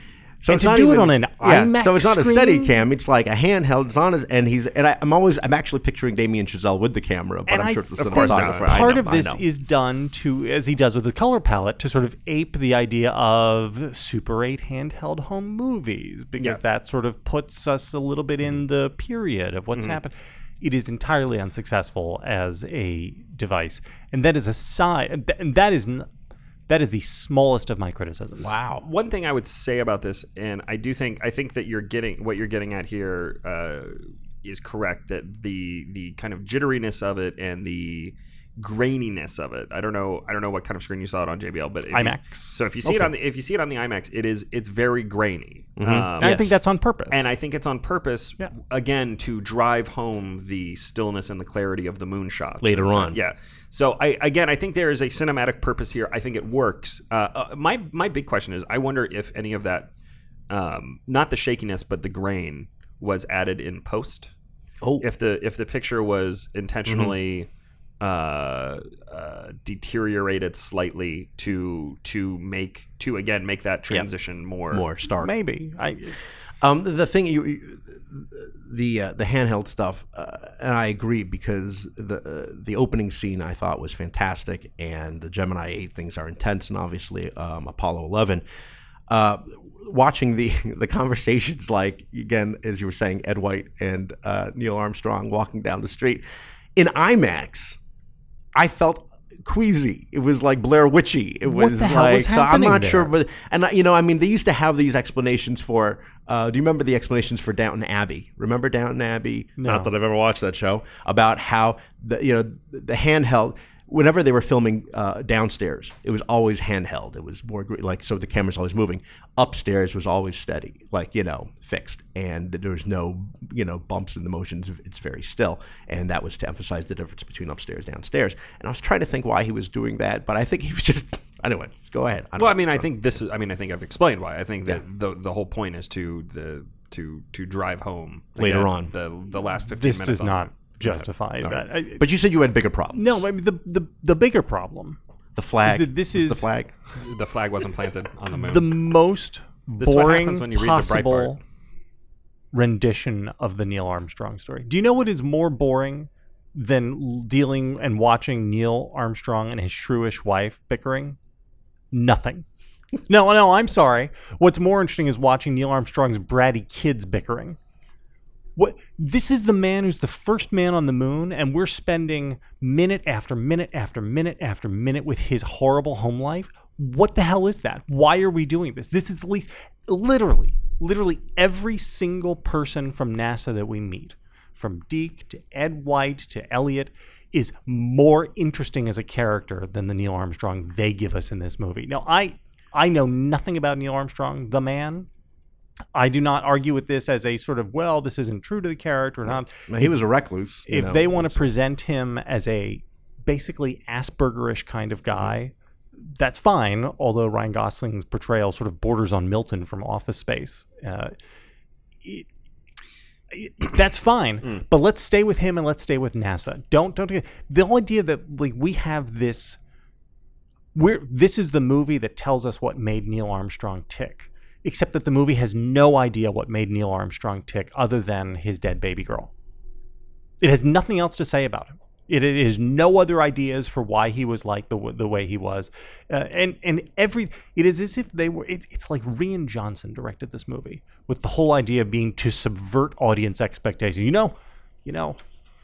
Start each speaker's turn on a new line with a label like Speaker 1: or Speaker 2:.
Speaker 1: So
Speaker 2: And
Speaker 1: it's
Speaker 2: to
Speaker 1: not
Speaker 2: do it
Speaker 1: even-
Speaker 2: on an IMAX
Speaker 1: so it's not a
Speaker 2: screen?
Speaker 1: steady cam. It's like a handheld. It's on his, and he's and I, I'm always I'm actually picturing Damien Chazelle with the camera, but
Speaker 2: And
Speaker 1: I'm
Speaker 2: I
Speaker 1: sure it's the
Speaker 2: think
Speaker 3: course
Speaker 1: cinematographer.
Speaker 3: not.
Speaker 1: I
Speaker 2: part
Speaker 1: know,
Speaker 2: of
Speaker 1: I
Speaker 2: this
Speaker 1: know.
Speaker 2: is done to, as he does with the color palette, to sort of ape the idea of Super 8 handheld home movies, because
Speaker 3: Yes.
Speaker 2: that sort of puts us a little bit in the period of what's happened. It is entirely unsuccessful as a device, and that is a sign. And th- and that is n- that is the smallest of my criticisms.
Speaker 1: wow.
Speaker 3: One thing I would say about this, and I do think I think that you're getting what you're getting at here uh, is correct. That the the kind of jitteriness of it and the graininess of it. I don't know. I don't know what kind of screen you saw it on JBL, but if you-
Speaker 2: IMAX.
Speaker 3: so if you see it on the if you see it on the IMAX, it is it's very grainy. Um,
Speaker 2: And I think that's on purpose.
Speaker 3: and I think it's on purpose, again, to drive home the stillness and the clarity of the moonshots
Speaker 1: Later on.
Speaker 3: Yeah. So I again, I think there is a cinematic purpose here. I think it works. Uh, uh, my my big question is, I wonder if any of that, um, not the shakiness, but the grain, was added in post.
Speaker 1: Oh.
Speaker 3: If the if the picture was intentionally. Uh, uh, deteriorated slightly to to make to again make that transition more
Speaker 1: More stark.
Speaker 2: maybe I,
Speaker 1: Um, the thing you, you the uh, the handheld stuff, uh, and I agree because the uh, the opening scene I thought was fantastic, and the Gemini Eight things are intense, and obviously um, Apollo Eleven. Uh, watching the the conversations, like again as you were saying, Ed White and uh, Neil Armstrong walking down the street in IMAX, I felt queasy. It was like Blair Witchy. It was
Speaker 2: the hell
Speaker 1: like
Speaker 2: was
Speaker 1: so. I'm
Speaker 2: happening
Speaker 1: not sure,
Speaker 2: there?
Speaker 1: but and I- you know, I mean, they used to have these explanations for. Uh, do you remember the explanations for Downton Abbey? Remember Downton Abbey? Not that I've ever watched that show. About how the you know the the handheld. Whenever they were filming uh, downstairs, it was always handheld. It was more gr- like so the camera's always moving. Upstairs was always steady, like you know, fixed, and there was no you know bumps in the motions. It's very still, and that was to emphasize the difference between upstairs downstairs. And I was trying to think why he was doing that, but I think he was just anyway. Go ahead. I don't
Speaker 3: Well, I mean, I think this is. I mean, I think I've explained why. I think that the the whole point is to the to to drive home
Speaker 1: Later
Speaker 3: again,
Speaker 1: on.
Speaker 3: the the last fifteen
Speaker 2: this does
Speaker 3: minutes. on
Speaker 2: not
Speaker 3: it.
Speaker 2: justify that. I,
Speaker 1: But you said you had bigger problems.
Speaker 2: no, I mean the, the the bigger problem
Speaker 1: the flag.
Speaker 2: Th- this
Speaker 1: It was
Speaker 2: is-
Speaker 1: the flag.
Speaker 3: the flag wasn't planted on the moon.
Speaker 2: the most
Speaker 3: is what
Speaker 2: boring
Speaker 3: happens when you read the
Speaker 2: possible
Speaker 3: Breitbart.
Speaker 2: rendition of the Neil Armstrong story. Do you know what is more boring than l- dealing and watching Neil Armstrong and his shrewish wife bickering? Nothing. No, no, I'm sorry. What's more interesting is watching Neil Armstrong's bratty kids bickering. What this is the man who's the first man on the moon, and we're spending minute after minute after minute after minute with his horrible home life. What the hell is that? Why are we doing this? This is at least literally, literally every single person from NASA that we meet, from Deke to Ed White to Elliot, is more interesting as a character than the Neil Armstrong they give us in this movie. Now, I I know nothing about Neil Armstrong, the man. I do not argue with this as a sort of well, this isn't true to the character or not.
Speaker 1: I mean, he was a recluse. you
Speaker 2: If
Speaker 1: know.
Speaker 2: they want to present him as a basically Aspergerish kind of guy, that's fine. Although Ryan Gosling's portrayal sort of borders on Milton from Office Space, uh, it- it- that's fine.
Speaker 1: Hmm.
Speaker 2: But let's stay with him and let's stay with NASA. Don't don't get the whole idea that like we have this we're this is the movie that tells us what made Neil Armstrong tick. Except that the movie has no idea what made Neil Armstrong tick other than his dead baby girl. It has nothing else to say about him. It, it is no other ideas for why he was like the w- the way he was, uh, and and every it is as if they were. It, it's like Rian Johnson directed this movie with the whole idea being to subvert audience expectation. You know, you know,